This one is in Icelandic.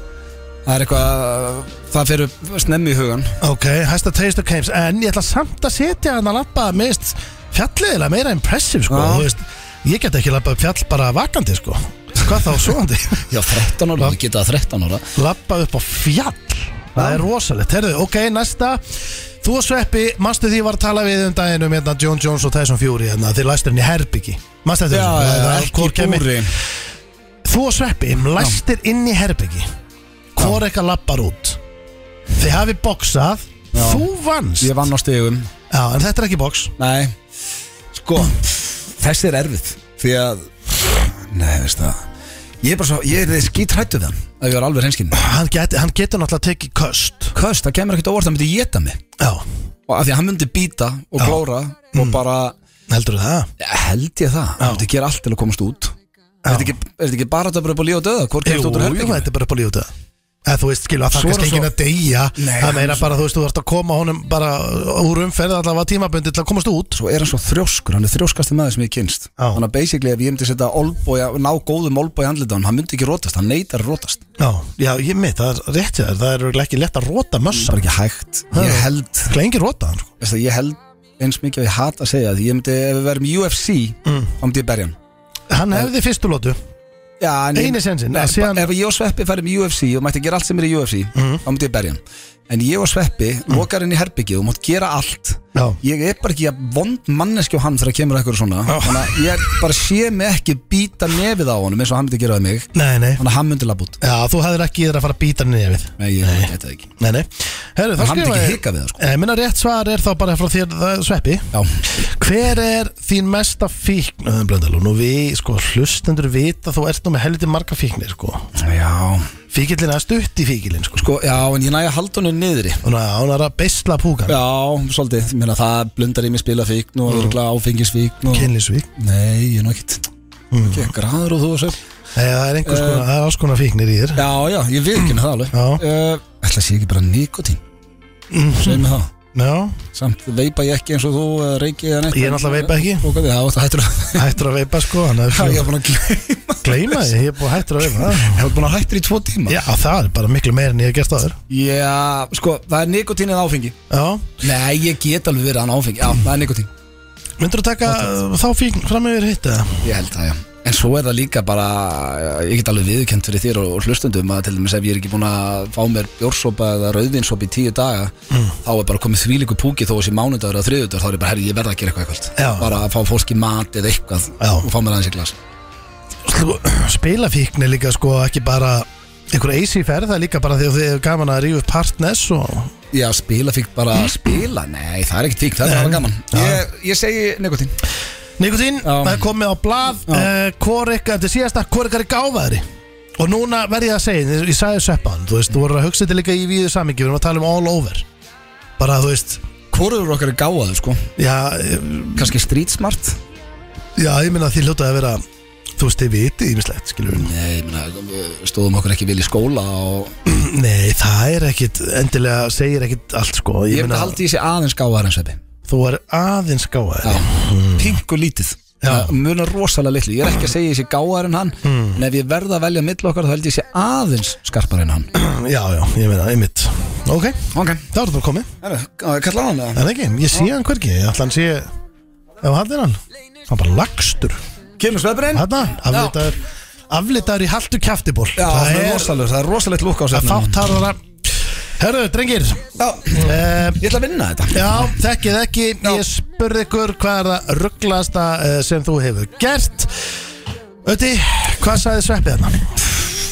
Það er eitthvað Það fyrir snemmi í hugan Ok, hæsta taste of games En ég ætla samt að setja hann að lappa meðist fjalliðilega meira impressive sko Já. Þú veist, ég get ekki lappað upp fjall bara vakandi sko Hvað þá svoandi? Já, 13 ára, það geta 13 ára Lappa upp á fjall Það er rosalegt, herðu, ok, næsta Þú og Sveppi, manstu því ég var að tala við um daginn um hérna John Jones og Tyson Fury hérna, þeir læstir henni herbyggi Manstu þetta? það er Hvor ekki kemur- búri Þú og Sveppi læstir inn í herbyggi Hvor eitthvað lappar út Þið hafi boksað Þú vannst Ég vann á stegum Já, en þetta er ekki boks Nei, sko Þessi er erfið Því að Nei, veist það Ég er bara svo, ég er þið skítrættu þann Ef ég var alveg hreinskinn hann, get, hann getur náttúrulega tekið köst Köst, það kemur ekkert á orð, það myndi geta mig Já, Og af því að hann myndi býta og glóra Mm. Og bara heldur það? Ja, held ég það, það myndi gera allt til að komast út Er þetta ekki, er þetta ekki bara þetta bara upp á líf og döða? Hvor Jú, kemst út úr jú, herbygginu? þetta er bara upp á lífið Eða þú veist, skilu, að það Svo er kannski svo- enginn að deyja Nei, Það meira hann- bara, þú veist, þú þarfst að koma honum bara úr umferð allavega tímabundi til að komast út Svo er hann svo þrjóskur, hann er þrjóskasti maður sem ég kynst Já. Þannig að basically ef ég myndi setja olboja, ná góðum olboja andlitaðan Hann myndi ekki rótast, hann neytar að rótast Já, já, ég mitt, það er rétt hjá þér Það er örugglega ekki lett að róta mössa Bara ekki hægt Ég held, Það er engin róta hann, sko veist það, ég held eins mikið að ég hata að segja Því ég myndi, ef við verðum í UFC, Mm. þá myndi ég berja hann Hann hefði fyrstu lótu Já, en ég- Eini sensinn, Nei, að síðan- Mm. ba- Ef ég og Sveppi færum í UFC og mætti gera allt sem er í UFC Þá myndi ég berja hann En ég og Sveppi lokar inn í herbyggið og mátt gera allt Já, ég er bara ekki að vond manneski á hann þegar kemur eitthvað svona þannig að ég bara sé mig ekki býta nefið á honum eins og hann myndi gera það mig nei, nei þannig að hann myndi labba út Já, þú hefðir ekki í þér að fara að býta hann nefið nei, ég nei. geta það ekki Nei, nei Herru, En það hann myndi skrifa ekki ég hika við það sko Ég minna rétt svar er þá bara frá þér það, Sveppi já, Hver er þín mesta fíkn Öðum blöndal og nú við sko hlustendur vita þú ert nú með helviti marga fíknir sko já Fíkillin er stutt í fíkillin sko sko, já, en ég næja haldunni niðri Hún er- hún er að beisla púkan já, svolítið, Ég meina það blundar í mig spilafíkn og örgla áfengisfíkn og... Kynlisvík nei, ég er nú ekkit ekki graður og þú og sér Nei, það er Eh. einhvers konar, það er alls konar fíknir í þér já, já, ég viðkynna það alveg Já. uh, ætla að sé ekki bara nikotín segir mig það Já, samt veipa ég ekki eins og þú eða reyki eða neitt ég er náttúrulega veipa ekki Ok, já, það hættur að Hættur að veipa sko, hann Já, er ég fyrir hef búin að gleyma að gleyma því Ég er búið að hættur að veipa Ég hef búin að hættur í tvo tíma Já, það er bara miklu meir en ég hef gert áður Já, sko, það er nikotín eða áfengi Já, Nei, ég get alveg verið hann áfengi Já, það er nikotín myndur þú taka uh, þá fíkn fram yfir hitt eða? Ég held það, já En svo er það líka bara eh, Ég get alveg viðurkend fyrir þér og, og hlustundum að til dæmis ef ég er ekki búin að fá mér bjórsopa eða rauðvinsopa í tíu daga Mm. þá er bara komið þvílíku púki þó þessi mánudagur eða þriðudagur þá er ég bara, herri, ég verða að gera eitthvað Já. eitthvað bara að fá fólki mat eða eitthvað Já. og fá mér aðeins í glas Sko, spilafíkn er líka sko ekki bara einhver eisi ferð, það er líka bara því að þið hefur gaman að rífa upp partners og Já, spila fikk bara Mm. spila Nei, það er ekkert fík, það er bara gaman ég, ég segi nikotín Nikotín, Já. það er komið á blað uh, hvor ykkar, þetta er síðasta, hvor ykkar er gáfaðri og núna verð ég að segja ég, ég sagði sveppan, þú veist, þú voru að hugsa þetta líka í víðu samingi, við erum að tala um all over bara þú veist, Hvorur okkar er gáðaður sko já eh, Kanski street smart já, ég minna að þið hljótaði að vera þú veist, þið vitið ímislegt, skilur við Nei, ég meina, við stóðum okkur ekki vel í skóla og nei, það er ekkit, endilega segir ekkit allt, sko, Ég ég, myndi meina, haldi í sig aðeins gáðaður en sveppi þú er aðeins gáfaðri Pingu lítið Já. Það munar rosalega litlu, ég er ekki að segja ég sé gáðar en hann En ef ég verða að velja mittl okkar þá held ég sé aðeins skarpar en hann Já, já, ég meina, einmitt Ok, Ok, þá er þetta bara komið kallar hann En ekki, ég sé hann hvergi Ég ætla hann sé Ef hann er hann Hann bara lagstur Kemur sveppurinn? Hanna, aflitaður Aflitaður í haldu kjaftiból Já, það er rosalegt, það er rosalegt lúk á Það er sveppurinn fátt harðara Herru, drengir Já, uh, ég ætla að vinna þetta Já, þekkið ekki Já. Ég spurði ykkur hvað er það rugglasta eh, sem þú hefur gert Ötti, hvað sagði sveppið hérna?